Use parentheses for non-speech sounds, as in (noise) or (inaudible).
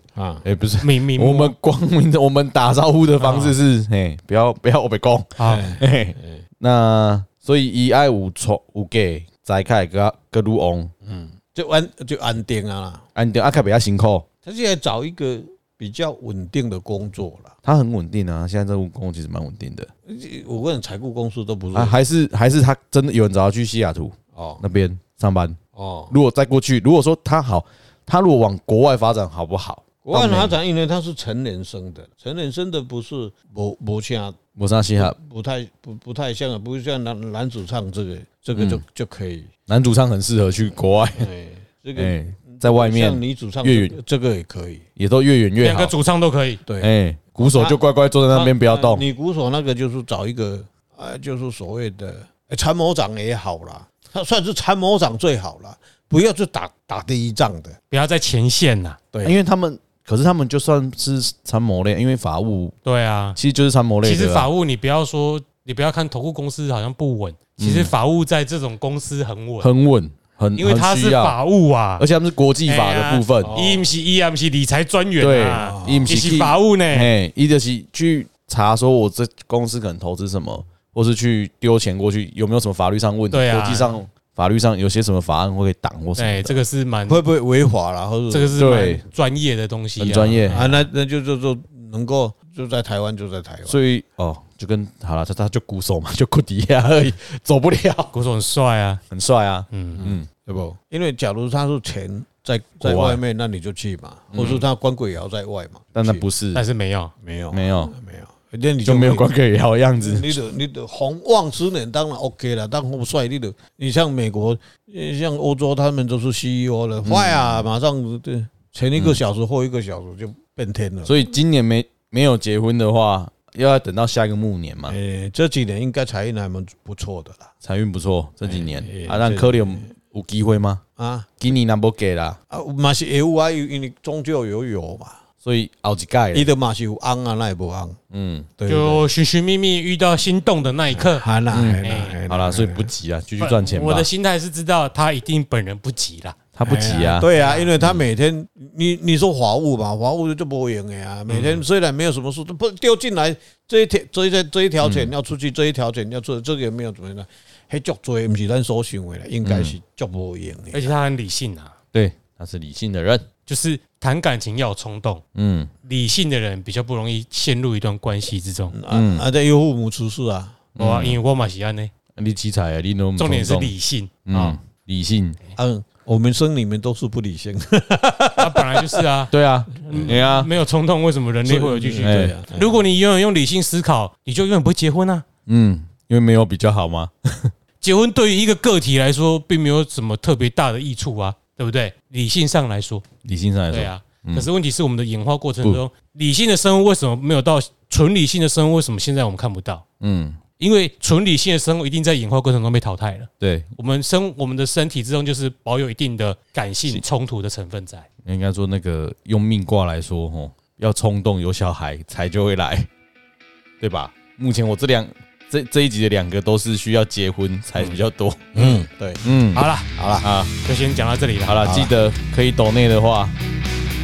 啊，哎，不是，明明我们光明的，我们打招呼的方式是，哎，不要不要我被攻。啊，嘿，那所以伊爱有错有假，才开个个路翁，就安就安定啊啦。安定啊，较比较辛苦。他现在找一个比较稳定的工作了。他很稳定啊，现在这份工作其实蛮稳定的我问财务公司都不是啊，还是还是他真的有人找他去西雅图哦那边上班。哦，如果再过去，如果说他好，他如果往国外发展好不好？国外拿奖，因为他是成人生的，成人生的不是不不像摩萨西哈不太不不太像，啊不是像男男主唱这个这个就嗯就可以，男主唱很适合去 (laughs) 国外，哎，这个哎， (laughs) 在外面像女主唱粤语这个这个也可以，也都越远越两好个。主唱都可以。对，哎，哦鼓手就乖乖坐在那边不要啊动。女鼓手那个就是找一个，呃，就是所谓的呃参谋长也好啦，他算是参谋长最好啦，不要去打打第一仗的。不要在前线呐、对因为他们，可是他们就算是参谋类，因为法务对啊，其实就是参谋类其实的啊。法务你不要说，你不要看投顾公司好像不稳，其实法务在这种公司很稳，很稳，很因为它很需是要，法务啊而，且他们是国际法的部分哎。呀哦一 M C 一 M C 理财专对员啊，，伊你不是是去法务呢，哎，伊就是去查说我这公司可能投资什么，或是去丢钱过去有没有什么法律上问题，对啊国际上法律上有些什么法案会挡或什么哎，的，这个是蛮会不会违法啦？或者这个是对蛮专业的东西、啊，很专业。啊，那那就就就能够就在台湾就在台湾。所以哦，就跟好了，他他就鼓手嘛，就鼓底下而已，走不了，鼓手很帅啊，很帅啊。嗯，嗯，对不？因为假如他是钱在国在外嗯外面，那你就去嘛，或者他官鬼也要在外嘛，但那去不是但是没有，没有没有，没有，那哦你就没有关鬼。可以聊的样子。你的你的洪旺之年当然 OK 了，当红帅你的，你像美国，呃像欧洲，他们都是 CEO 了，嗯坏啊，马上对前一个小时后一个小时就变天了。 (laughs) 所以今年没没有结婚的话，又要等到下一个暮年嘛。诶、哎这几年应该财运还蛮不错的啦，财运不错，这几年哎哎啊，让这科里有有机会吗？啊今年那不给啦，啊，嘛是有啊，有因为终究有有嘛，所以后一届伊了的嘛是有昂啊，那也不昂，嗯，对对就寻寻觅觅遇到心动的那一刻，还啦还啦哎还啦好啦，所以不急啊，继续赚钱吧我。的心态是知道他一定本人不急啦，他不急啊，对啊，因为他每天，你你说华务吧，华务就不会赢的呀。每天虽然没有什么事，不丢进来这一条这一条这一条钱要出去，这一条钱要出去，这个也没有怎么样，还足多，不是咱所想的啦，应该是足不赢而的。且他很理性啊，对，他是理性的人。就是谈感情要有冲动，嗯，理性的人比较不容易陷入一段关系之嗯中。啊啊，这有父母出事啊，哇，因为我嘛是安呢，你奇才啊，你都重点是理性哦嗯，理性。嗯，我们生里面都是不理性的，啊，本来就是 (laughs) 啊，对啊，对啊，没有冲动，为什么人类会有继续？哎对啊。如果你永远用理性思考，你就永远不会结婚啊。嗯，因为没有比较好吗？结婚对于一个个体来说，并没有什么特别大的益处啊，对不对？理性上来说，理性上来对说，嗯啊。可是问题是，我们的演化过程中，理性的生物为什么没有到纯理性的生物？为什么现在我们看不到？嗯，因为纯理性的生物一定在演化过程中被淘汰了。对，我们身我们的身体之中就是保有一定的感性冲突的成分在。应该说那个用命卦来说，吼，要冲动有小孩才就会来， (laughs) 对吧？目前我这两这这一集的两个都是需要结婚才比较多。嗯，对，嗯，好了，好了，啊，就先讲到这里了。好了，记得可以抖内的话，